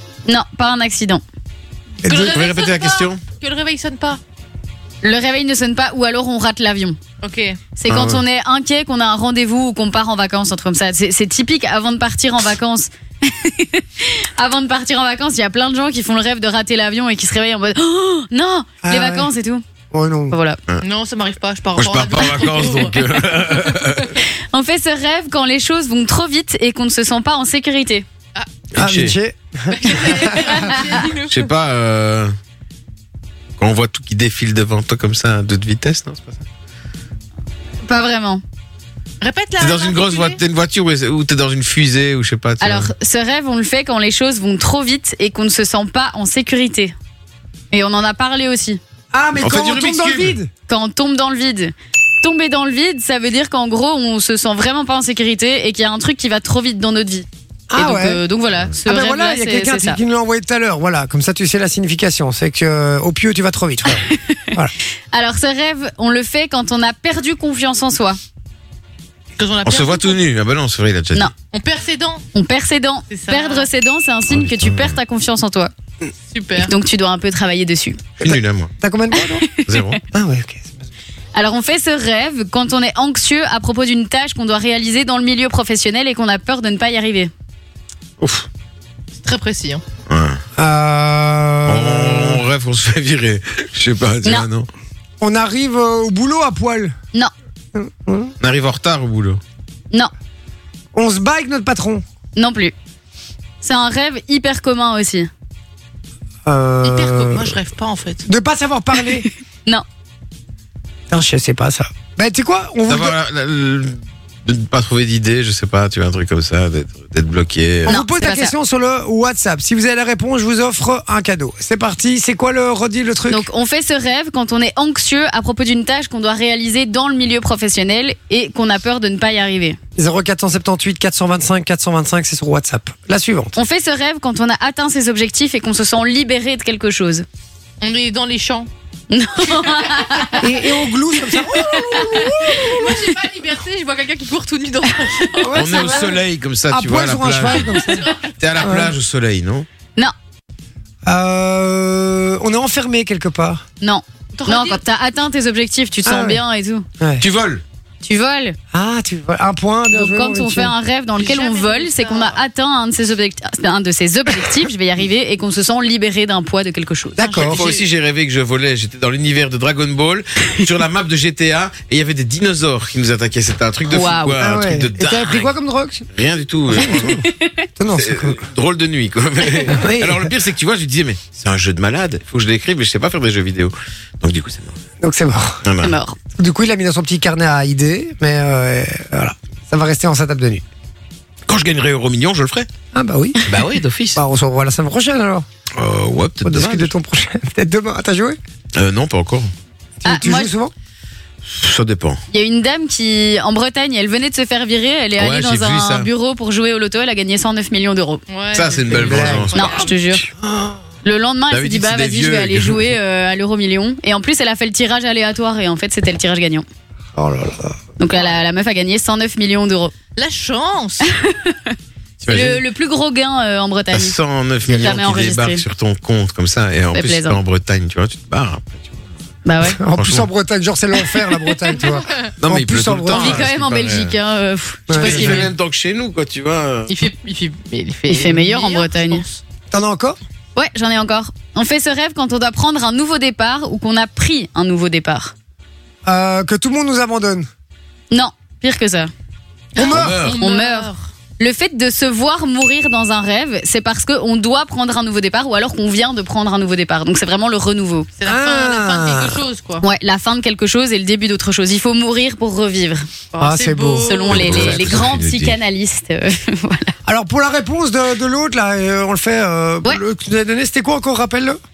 Non, pas un accident. Et Que de- le Vous pouvez réveil répéter sonne la pas. question Que le réveil sonne pas. Le réveil ne sonne pas ou alors on rate l'avion. Ok. C'est Ah quand ouais. on est inquiet, qu'on a un rendez-vous ou qu'on part en vacances, un truc comme ça. C'est c'est typique avant de partir en vacances. avant de partir en vacances, il y a plein de gens qui font le rêve de rater l'avion et qui se réveillent en mode Oh non, Ah les ouais. vacances et tout. Oh non. Enfin, Voilà. Non, ça m'arrive pas, je pars Moi, je pars pas en avion. vacances, donc. euh, On fait ce rêve quand les choses vont trop vite et qu'on ne se sent pas en sécurité. Ah, Miché. Miché. Je sais pas. euh, Quand on voit tout qui défile devant toi comme ça à toute vitesse, non c'est pas ça Pas vraiment. Répète la. T'es dans une grosse voiture, l'intitulé. t'es une voiture ou ou t'es dans une fusée ou je sais pas. tu Alors, vois. ce rêve, on le fait quand les choses vont trop vite et qu'on ne se sent pas en sécurité. Et on en a parlé aussi. Ah, mais On fait quand du on tombe Rubik's dans le Cube. vide. Quand on tombe dans le vide. Tomber dans le vide, ça veut dire qu'en gros, on se sent vraiment pas en sécurité et qu'il y a un truc qui va trop vite dans notre vie. Et Ah donc, ouais. euh, donc voilà, ce Ah ben rêve-là, voilà, il y a c'est- quelqu'un c'est qui, ça. qui nous l'a envoyé tout à l'heure. Voilà, comme ça tu sais la signification. C'est que euh, au pieu tu vas trop vite. voilà. Alors, ce rêve, on le fait quand on a perdu confiance en soi. Quand on, a on se perdu- voit tout nu. Ah bah non, c'est vrai, il a déjà dit. Non. On perd ses dents. On perd ses dents. C'est ça. Perdre ses dents, c'est un signe que tu putain. perds ta confiance en toi. Super. Donc, tu dois un peu travailler dessus. Je suis nul, hein, moi. T'as combien de points toi Zéro. Ah ouais, ok. c'est pas- Alors on fait ce rêve quand on est anxieux à propos d'une tâche qu'on doit réaliser dans le milieu professionnel et qu'on a peur de ne pas y arriver. Ouf. C'est très précis. hein. Ouais. Euh, On rêve, on se fait virer. Je sais pas, tu Non. vois, non. On arrive euh, au boulot à poil. On arrive en retard au boulot. Non, On se bat avec notre patron. non plus. C'est un rêve hyper commun aussi. Euh, Hyper comme moi, je rêve pas en fait. De pas savoir parler. Non. Putain, je sais pas ça. Bah tu sais quoi On vous D'avoir donne- la- la- le- de ne pas trouver d'idée, je sais pas, tu vois, un truc comme ça, d'être d'être bloqué. on Non, vous pose c'est la pas ça. question sur le WhatsApp. Si vous avez la réponse, je vous offre un cadeau. C'est parti. C'est quoi le redit le truc Donc on fait ce rêve quand on est anxieux à propos d'une tâche qu'on doit réaliser dans le milieu professionnel et qu'on a peur de ne pas y arriver. 0478 425 425, c'est sur WhatsApp. La suivante. On fait ce rêve quand on a atteint ses objectifs et qu'on se sent libéré de quelque chose. On est dans les champs. Et, et on glousse comme ça. Moi, j'ai pas de liberté, je vois quelqu'un qui court tout nu dans Ouais, on ça est au va. soleil comme ça, À tu vois, à poil la sur un plage. cheval comme ça. T'es à la Ouais. plage au soleil, non Euh, on est enfermé quelque part. Non, T'aurais non, dit- quand t'as atteint tes objectifs, tu te Ah sens ouais. bien et tout. Ouais. Tu voles Tu voles. Ah, tu vois, un point. bien Donc joué, quand mon on Michel. fait un rêve dans J'ai lequel on jamais vole, vu c'est ça. qu'on a atteint un de ses objectifs, un de ses objectifs, je vais y arriver, et qu'on se sent libéré d'un poids de quelque chose. Une D'accord. fois aussi, j'ai rêvé que je volais. J'étais dans l'univers de Dragon Ball, sur la map de GTA, et il y avait des dinosaures qui nous attaquaient. C'était un truc de fou, Waouh. quoi, Ah un ouais. truc de Et t'avais dingue. pris quoi comme drogue Rien du tout. euh, Non, c'est, c'est cool. euh, drôle de nuit, quoi. Mais- Oui. Alors le pire, c'est que tu vois, je lui disais, mais c'est un jeu de malade. Faut que je l'écrive, mais je sais pas faire des jeux vidéo. Donc du coup, c'est mort. Donc c'est mort. Ah, bah. C'est mort. Du coup, il a mis dans son petit carnet à idées, mais euh, voilà. Ça va rester en sa table de nuit. Quand je gagnerai Euro Million, je le ferai. Ah bah oui. Bah oui, d'office. Bah, on se revoit la semaine prochaine alors. Euh, ouais, peut-être On demain. discute de ton prochain. Peut-être demain. Ah, T'as joué Euh, non, pas encore. Tu, Ah, tu moi, joues je- souvent Ça dépend. Il y a une dame qui, en Bretagne, elle venait de se faire virer, elle est Ouais, allée j'ai dans vu ça. un bureau pour jouer au loto, elle a gagné 109 millions d'euros. Ouais, Ça, c'est une belle blague. vengeance. Non, je te jure. Le lendemain, Oh Bah elle oui, s'est dit, dites, bah c'est des vas-y, je vieux, vais les aller gars. jouer euh, à l'euro million. Et en plus, elle a fait le tirage aléatoire, et en fait, c'était le tirage gagnant. Oh là là. Donc là, la, la meuf a gagné 109 millions d'euros. La chance Le, T'imagines le plus gros gain euh, en T'as Bretagne. 109 Jamais millions qui enregistré. débarquent sur ton compte comme ça, et en C'est plus, c'est plaisant. en Bretagne, tu vois, tu te barres. après, tu vois. Bah ouais. En plus Franchement. en Bretagne, genre c'est l'enfer la Bretagne, tu vois. Non, En mais il plus, pleut en tout le temps. On vit hein, quand même en c'est pas- Belgique, hein, euh, pff, je sais Ouais. pas ce Il qu'il fait le veut. même temps que chez nous, quoi, tu vois. il fait, il, fait, il, fait Il fait meilleur en Bretagne. je pense. T'en as encore Ouais, j'en ai encore. On fait ce rêve quand on doit prendre un nouveau départ ou qu'on a pris un nouveau départ. Euh, Que tout le monde nous abandonne. Non, pire que ça. On meurt meurt. On meurt. Le fait de se voir mourir dans un rêve, c'est parce qu'on doit prendre un nouveau départ ou alors qu'on vient de prendre un nouveau départ. Donc c'est vraiment le renouveau. C'est la, fin, la fin Ah. de quelque chose, quoi. Ouais, la fin de quelque chose et le début d'autre chose. Il faut mourir pour revivre, Oh, Ah, c'est beau. selon les, les- Ouais, les c'est grands ce qu'il dit. psychanalystes. Euh, voilà. Alors pour la réponse de, de l'autre, là, euh, on le fait. Euh, Ouais. le- que tu nous as donné, c'était quoi encore Rappelle-le.